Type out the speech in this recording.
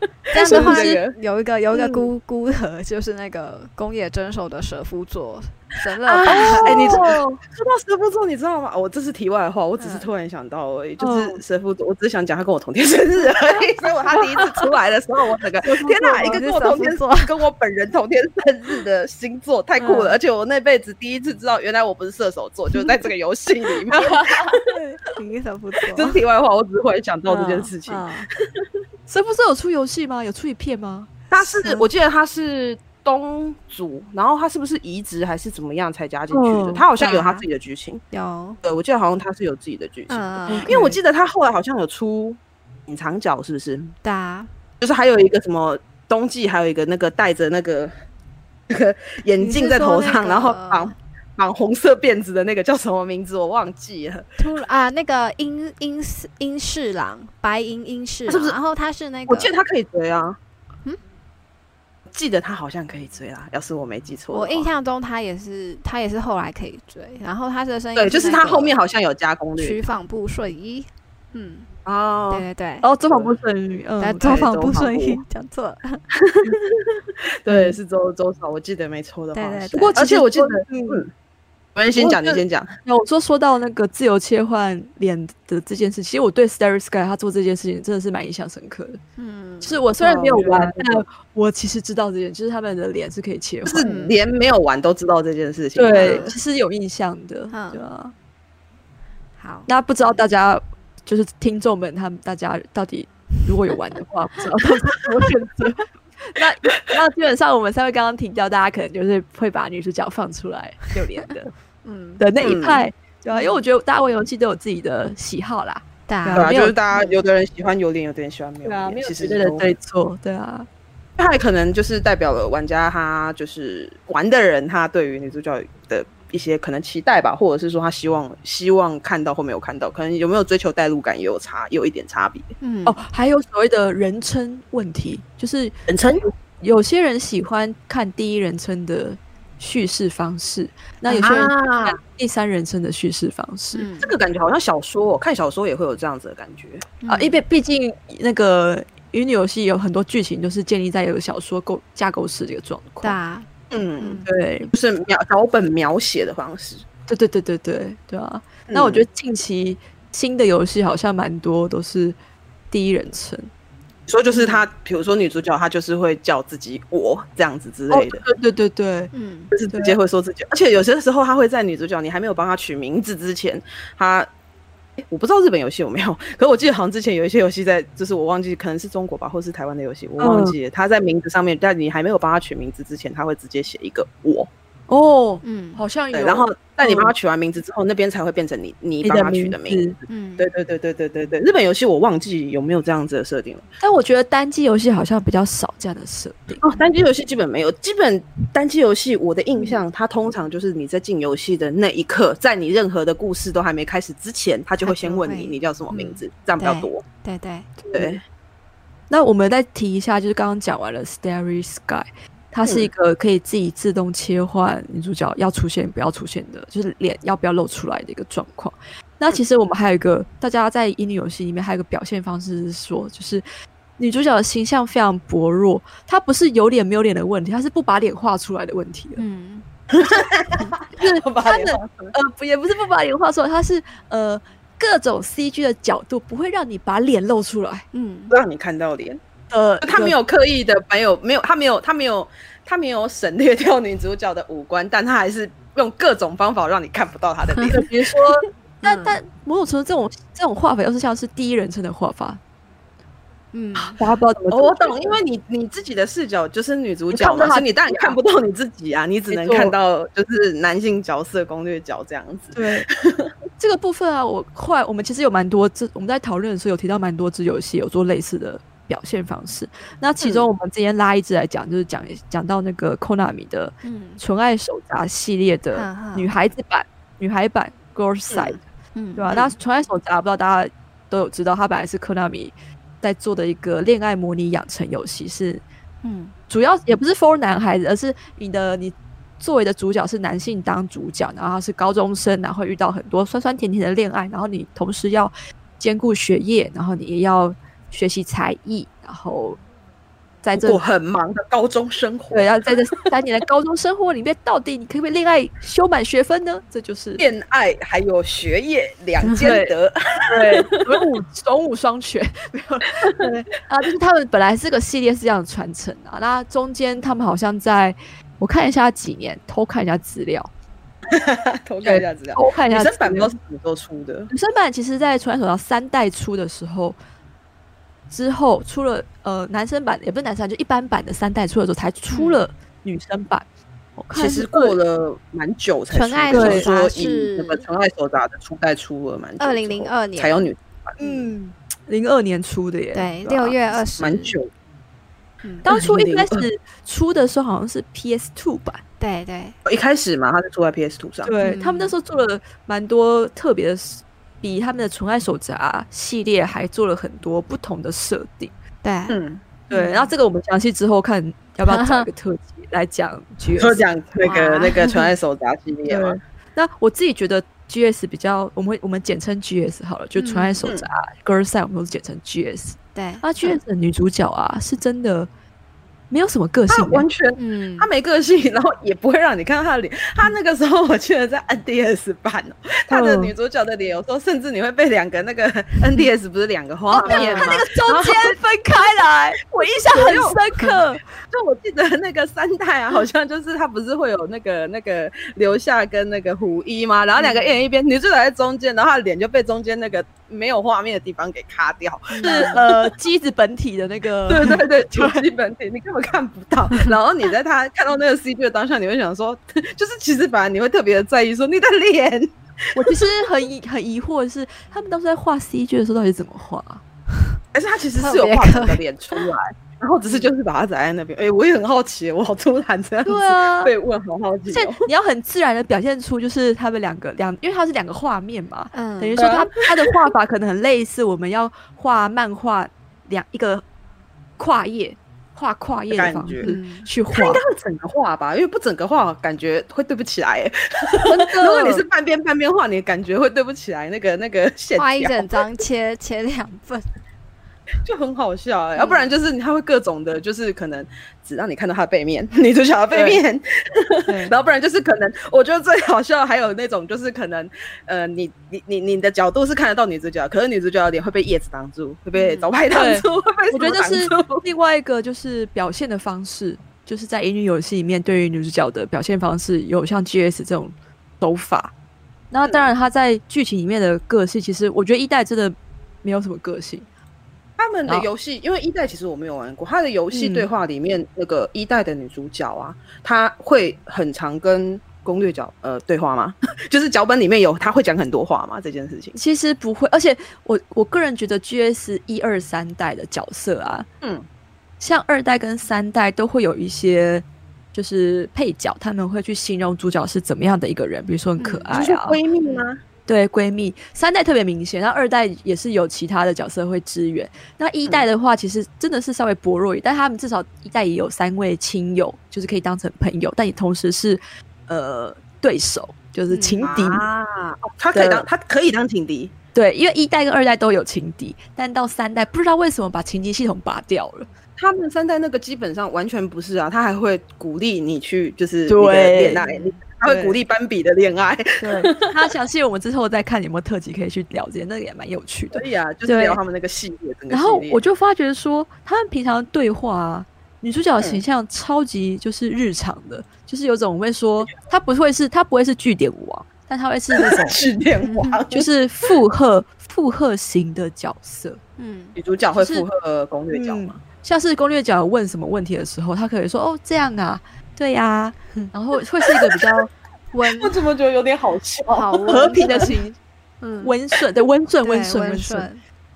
这样的话就是这是个有一个有一个嗯孤孤和，就是那个宫野真守的蛇夫座神乐啊 版哎、你知哦说到蛇夫座，你知道吗？我这是题外话，我只是嗯突然想到而已。哦就是蛇夫座，我只是想讲他跟我同天生日而已，所以我他第一次出来的时候，我整个夫座天哪，我一个跟是我 蛇同夫天座跟我本人同天生日的星座，太酷嗯了！而且我那辈子第一次知道，原来我不是射手座，就是在这个游戏 里面。你蛇夫这座是题外话，我只是忽然想到这件事情。嗯 神父是有出游戏吗？有出影片吗？他是嗯我记得他是东组，然后他是不是移植还是怎么样才加进去的？嗯他好像有对啊他自己的剧情， 有对我记得好像他是有自己的剧情，嗯，因因为我记得他后来好像有出隐藏角，是不是？得啊，就是还有一个什么冬季，还有一个那个戴着那个 那个眼镜在头上，你是说那个然后绑绑红色辫子的那个叫什么名字？我忘记了。突然啊，那个英英四英侍郎，白银英侍郎，啊是不是然后他是那个，我记得他可以追啊。嗯记得他好像可以追啦，要是我没记错的我话。印象中他也是，他也是后来可以追，然后他的声音对，就是那他个后面好像有加攻略曲纺布顺一，嗯，对哦。对对，哦，周访不顺利，嗯，来对走周访周不访顺一布，讲错了，对，是周周少，我记得没错的话对嗯对是。不对过而而且且我我记记得得，嗯，我先讲，你我先讲。那我说说到那个自由切换脸的这件事，其实我对 Starry Sky 他做这件事情真的是蛮印象深刻的。嗯，就是我虽然没有哦原来玩，如此但我其实知道这件，就是他们的脸是可以切就是换。嗯连没有玩都知道这件事情。对，嗯其实有印象的，嗯对啊。好，那不知道大家就是听众们，他们大家到底如果有玩的话，不知道到底怎么选择。那那基本上我们三位刚刚提到，大家可能就是会把女主角放出来六年的嗯，的那一嗯派，对啊，因为我觉得大家玩游戏都有自己的喜好啦，对啊对对啊，没就有是大家有的人喜欢有脸，有的人喜欢没有对啊，脸。没有嗯其绝实对的都对，错，对啊，他也可能就是代表了玩家他就是玩的人他对于女主角的一些可能期待吧，或者是说他希望希望看到或没有看到，可能有没有追求代入感也有差，也有一点差别。嗯哦，还有所谓的人称问题，就是人称有些人喜欢看第一人称的叙事方式，那有些啊人喜欢看第三人称的叙事方式。嗯 这个感觉好像小说、哦，看小说也会有这样子的感觉。啊，因为毕竟那个乙女游戏有很多剧情都是建立在有小说构架构式的一个状对况。啊，嗯，对，就是描脚本描写的方式。对对对对对对啊！那我觉得得近期新的游戏好像蛮多都是第一人称说就是他，比如说女主角她就是会叫自己我这样子之之类的。哦对对对对，啊嗯就是直接会说自己，而且有些时候他会在女主角你还没有帮她取名字之前，他。诶我不知道日本游戏有没有，可我记得好像之前有一些游戏在，就是我忘记，可能是中国吧，或是台湾的游戏，我嗯忘记了。他在名字上面，在你还没有帮他取名字之前，他会直接写一个我，哦，嗯好像有。对，然后在你帮他取完名字之后，那边才会变成你你嗯你帮的他取的名字。字，嗯，对对对对对对对，日本游戏我忘记有没有这样子的设定了。但我觉得单机游戏好像比较少这样的设定。哦，单机游戏基本没有，基本单机游戏我的印象，它通常就是你在进游戏的那一刻，在你任何的故事都还没开始之前，它就会先问它就你会嗯你叫什么名字，这样比较多。对嗯对，对，那我们再提一下，就是刚刚讲完了 Starry Sky，它嗯是一个可以自己自动切换女主角要出现不要出现的，就是脸要不要露出来的一个状况。那其实我们还有一个，大家在英语游戏里面还有一个表现方式是说，就是女主角的形象非常薄弱，她不是有脸没有脸的问题，她是不把脸画出来的问题了。嗯就是把他脸们呃不也不是不把脸画出来，他是呃各种 CG 的角度不会让你把脸露出来嗯让你看到脸，呃，他没有有刻意的，没有没有，他没有他没有他没有省略掉女主角的五官，但他还是用各种方法让你看不到她的脸。 比 如说，但嗯但某种程度这种这种画法又是像是第一人称的画法，嗯，大家不知道怎么哦，解我决懂，因为你你自己的视角就是女主你看角不到嘛，她所以你当然看不到你自己啊，你只能没错看到就是男性角色攻略角这样子。对这个部分啊，我后来我们其实有蛮多支，我们在讨论的时候有提到蛮多支游戏有做类似的表现方式。那其中我们今天拉一支来讲，就是讲讲到那个 Konami 的嗯《纯爱手札》系列的哈哈女孩子版、女孩版 Girls Side，、嗯对吧、那《纯爱手札》不知道大家都有知道，它本来是 Konami 在做的一个恋爱模拟养成游戏，是嗯主要也不是 for 男孩子，而是你的你作为的主角是男性当主角，然后他是高中生，然后会遇到很多酸酸甜甜的恋爱，然后你同时要兼顾学业，然后你也要学习才艺，然后在这我很忙的高中生活，对，然后在这三年的高中生活里面，到底你可不可以恋爱修满学分呢？这就是恋爱还有学业两兼得， 对，文武文武双全，没有 对啊，就是他们本来这个系列是这样传承的啊，那中间他们好像在我看一下几年，偷看一下资料，偷看一下资料。偷看一啊女下生版不资料知道是什么时候出的，女生版其实在《传手到三代出的时候，之后出了呃男生版也不是男生版，就一般版的三代出的时候才出了女生版。我看嗯其是实过了蛮久才出的。纯爱就是手说札以那个《是纯爱手札》的初代出了蛮久之后，二零零二年才有女，嗯零二年出的耶，对吧啊六月二十，蛮久。嗯当 初一开2002始出的时候好像是 PS Two 版，对对一开始嘛，它是出在 PS 2上。对、嗯他们那时候做了蛮多特别的事，比他们的《纯爱手札》系列还做了很多不同的设定。对，嗯，对，然后这个我们详细之后看要不要找一个特辑来讲 GS。说讲那个哇那个纯爱手札系列嘛对，那我自己觉得 GS 比较，我们会我们简称 GS 好了，就纯爱手札、Girl 嗯 Side 我们都是简称 GS。对，啊，GS 的女主角啊，是真的没有什么个性他欸、啊完全嗯他，没个性，然后也不会让你看到他的脸。他那个时候我记得在 NDS 版哦，他的女主角的脸，有时候甚至你会被两个那个 NDS 不是两个画面吗？个中间分开 来，我印象很深刻。就我记得那个三代啊，好像就是他不是会有那个那个留下跟那个胡一吗？然后两个一人一边，女主角在中间，然后她的脸就被中间那个没有画面的地方给卡掉。是呃，机子本体的那个，对对对，就基本体你根本看不到。然后你在他看到那个 CG 的当下，你会想说， 就是其实反而你会特别的在意说你的脸。我其实很疑很疑惑的是，他们当时在画 CG 的时候到底怎么画？而且他其实特是有别画可整个脸出来，然后只是就是把它载在那边。哎、我也很好奇，我好突然这样子对啊被问，好好奇、这哦。你要很自然的表现出，就是他们两个两，因为它是两个画面嘛，嗯，等于说对他啊他的画法可能很类似，我们要画漫画两一个跨页画跨页的感方觉式嗯去画他，应该会整个画吧，因为不整个画感觉会对不起来、真的如果你是半边半边画，你感觉会对不起来那个那个线画一条，整张切切两份，就很好笑、嗯哎要不然就是他会各种的，就是可能只让你看到他的背面， 女主角的背面，对然后不然就是可能，我觉得最好笑的还有那种就是可能，呃，你你你你的角度是看得到女主角，可是女主角的脸会被叶子挡住，会被嗯招牌挡对住，会被我觉得这什是么挡住另外一个就是表现的方式，就是在《乙女游戏》里面对于女主角的表现方式有像 GS 这种手法。嗯那当然，她在剧情里面的个性，其实我觉得一代真的没有什么个性。他们的哦游戏，因为一代其实我没有玩过，他的游戏嗯对话里面、那个一代的女主角啊，她会很常跟攻略角呃对话吗？ 就是脚本里面有她会讲很多话吗？这件事情，其实不会，而且我我个人觉得 GS 一二三代的角色啊，嗯，像二代跟三代都会有一些就是配角，他们会去形容主角是怎么样的一个人，比如说很可嗯爱就是啊，闺蜜吗？对闺蜜，三代特别明显，那二代也是有其他的角色会支援。那一代的话，其实真的是稍微薄弱一点，但他们至少一代也有三位亲友，就是可以当成朋友，但也同时是呃对手，就是情敌。啊，哦她可以当她可以当情敌，对，因为一代跟二代都有情敌，但到三代不知道为什么把情敌系统拔掉了。 他们三代那个基本上完全不是啊，他还会鼓励你去就是你的对恋爱，他会鼓励班比的恋爱，对，那详细我们之后再看有没有特辑可以去了解，那个也蛮有趣的所。以啊，就是对聊他们那个系列，整个然后系列我就发觉说，他们平常对话啊，女主角的形象超级就是日常的，就是有种会说，她不会是她不会是据点王，但她会是那 种是嗯恋王，就是附和附和型的角色。嗯 女主角会就是嗯附和攻略角 嘛，像是攻略角有问什么问题的时候，她可以说哦这样啊，对呀、然后会是一个比较温我怎么觉得有点好笑？好温和平的型，嗯温顺对温顺对温顺温温顺，